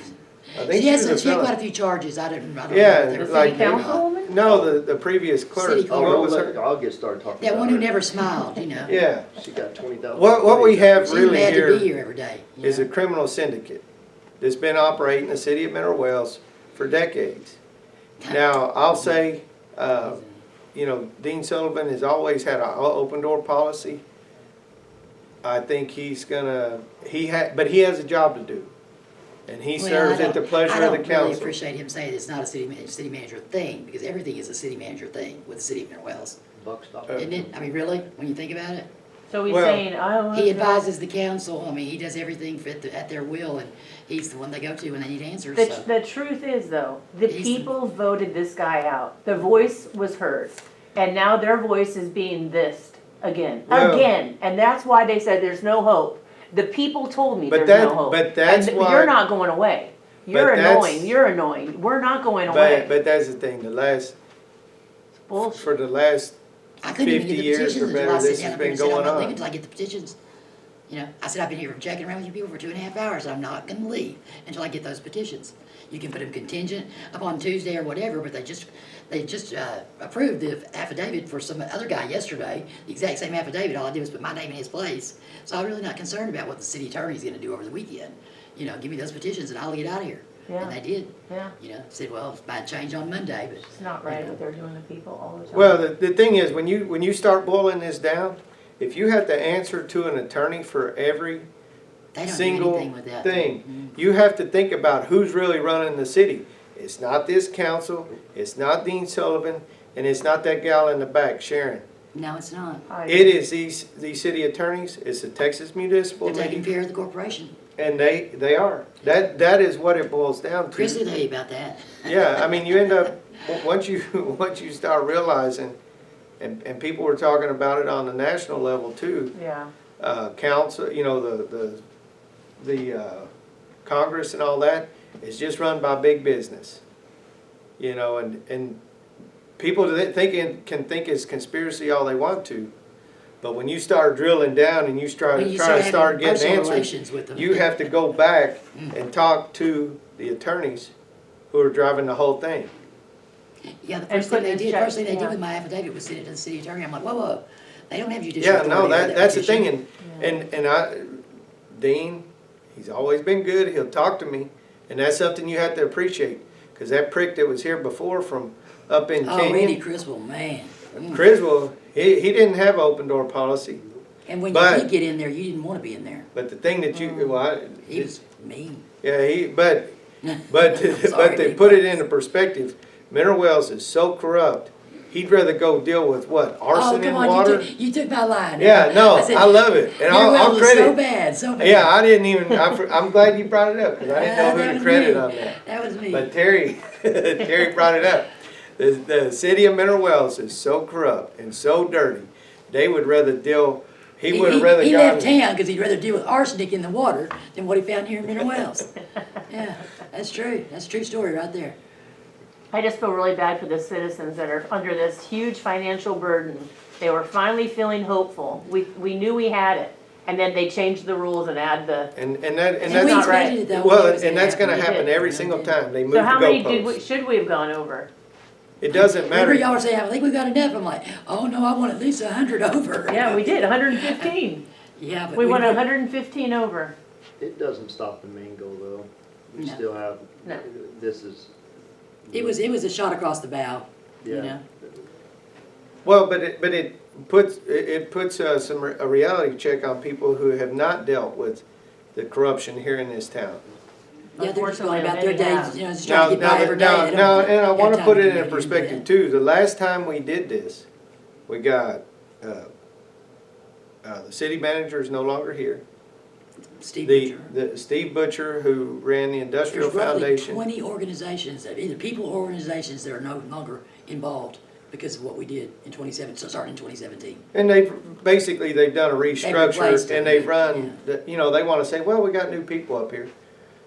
I think She she was a has, she had quite a felon. few charges, I didn't, I don't know. Yeah, if they were The like- fake or not. councilwoman? No, the, the previous City clerk, clerk. Oh, what don't was let her? I'll get started talking. That about one who her. never smiled, you know. Yeah, She got twenty thousand. what, what we have She's really mad here to be here every day. you is know. a criminal syndicate that's been operating in the city of Mineral Wells for decades. Now, I'll say, uh, you know, Dean Sullivan has always had an open door policy. I think he's gonna, he had, but he has a job to do. And he Well, I serves at the don't- pleasure of the I don't really council. appreciate him saying it's not a city manager, city manager thing, because everything is a city manager thing with the city of Mineral Wells. Buck stopped. Uh, Isn't it? I mean, really, when you think about it? So he's Well- saying, I want. He advises the council, I mean, he does everything for- at, the- at their will, and he's the one they go to when they need answers, The, so. the truth is though, the He's- people voted this guy out. The voice was hers. And now their voice is being this again, Well- again. And that's why they said there's no hope. The people told me But there's that- no hope. but that's And why- You're not going away. You're But that's- annoying, you're annoying. We're not going But, away. but that's the thing, the last, Bullshit. for the last, I couldn't even 50 get the years petitions or until I better, sat this down has up here been and said, I'm going not on. leaving until I get the petitions. You know, I said, I've been here jacking around with you people for two and a half hours, I'm not gonna leave until I get those petitions. You can put them contingent upon Tuesday or whatever, but they just, they just, uh, approved the affidavit for some other guy yesterday, the exact same affidavit, all I did was put my name in his place. So I'm really not concerned about what the city attorney's gonna do over the weekend. You know, give me those petitions and I'll get out of here. Yeah. And they did, Yeah, you know, said, well, might change on Monday, but. it's not right what they're doing to people all the time. well, the, the thing is, when you, when you start boiling this down, if you have to answer to an attorney for every They don't do anything single with that. Mm-hmm. thing. You have to think about who's really running the city. It's not this council, it's not Dean Sullivan, and it's not that gal in the back, Sharon. No, it's not. I- It is these, these city attorneys, it's the Texas Municipal They're taking League, care of the corporation. and they, they are. That, that is what it boils down Chris will to. tell you about that. Yeah, I mean, you end up, o- once you, once you start realizing, and, and people were talking about it on the national level too, Yeah, uh, council, you know, the, the, the uh, Congress and all that is just run by big business. You know, and, and people that think, it- can think it's conspiracy all they want to, but when you start drilling down and you try, When you try uh, to having start getting personal answers, relations with them. you have to go back and talk to the attorneys who are driving the whole thing. Yeah, the first thing put they in did, check, first thing they did yeah. with my affidavit was send it to the city attorney. I'm like, whoa, whoa, they don't have judicial Yeah, authority. no, over that, that's the petition. thing, and, and, and I, Dean, he's always been good, he'll talk to me, and that's something you have to appreciate, cause that prick that was here before from up in Oh, Randy Canyon, Criswell, man. Mm. Criswell, he, he didn't have open door policy, And when you but- did get in there, you didn't want to be in there. but the thing that you, well, I- Mm. He was mean. yeah, he, but, but, Sorry, but to Dean. put it into perspective, Mineral Wells is so corrupt, he'd rather go deal with what, Oh, arson in come on, you water? took, you took my line. Yeah, no, said, I love it, and I'll, Your well I'll was so credit, bad, so bad. Yeah, I didn't even. I, for- I'm glad you brought it up because I didn't Uh, know that who to was credit me. on that. That was me. But Terry, Terry brought it up. The, the city of Mineral Wells is so corrupt and so dirty. They would rather deal. He would have rather He gotten. left town because he'd rather deal with arsenic in the water than what he found here in Mineral Wells. Yeah, that's true. That's a true story right there. I just feel really bad for the citizens that are under this huge financial burden. They were finally feeling hopeful. We, we knew we had it. And then they changed the rules and add the, And and that and And we not that's right. expected it though. when it well, was and that's going to They happen did. every They single did. time they move so how many the did, we goalposts. should we have gone over? It doesn't Remember matter. y'all were saying, I think we got enough. I'm like, oh no, I want at least a hundred over. Yeah, we did, hundred and fifteen. Yeah, but. We went put- hundred and fifteen over. It doesn't stop the main goal though. We No. still have, No. this is. It was, it was a shot across the bow, you know? Well, but it, but it puts it, it puts uh, some re- a reality check on people who have not dealt with the corruption here in this town. Yeah, they're just Unfortunately, going about their they days, have. you know, just Now, trying to get now, by every day. now, They don't now, and I have want to time put it do in anything but perspective that. too. The last time we did this, we got, uh, uh, the city manager is no longer here. Steve The, Butcher. the Steve Butcher, who ran the Industrial There's roughly Foundation. twenty organizations, that either people or organizations that are no longer involved because of what we did in twenty seven, so starting in twenty seventeen. And they've, basically, they've done a replaced restructure them, and they've yeah. run, the- you know, they want to say, well, we got new people up here.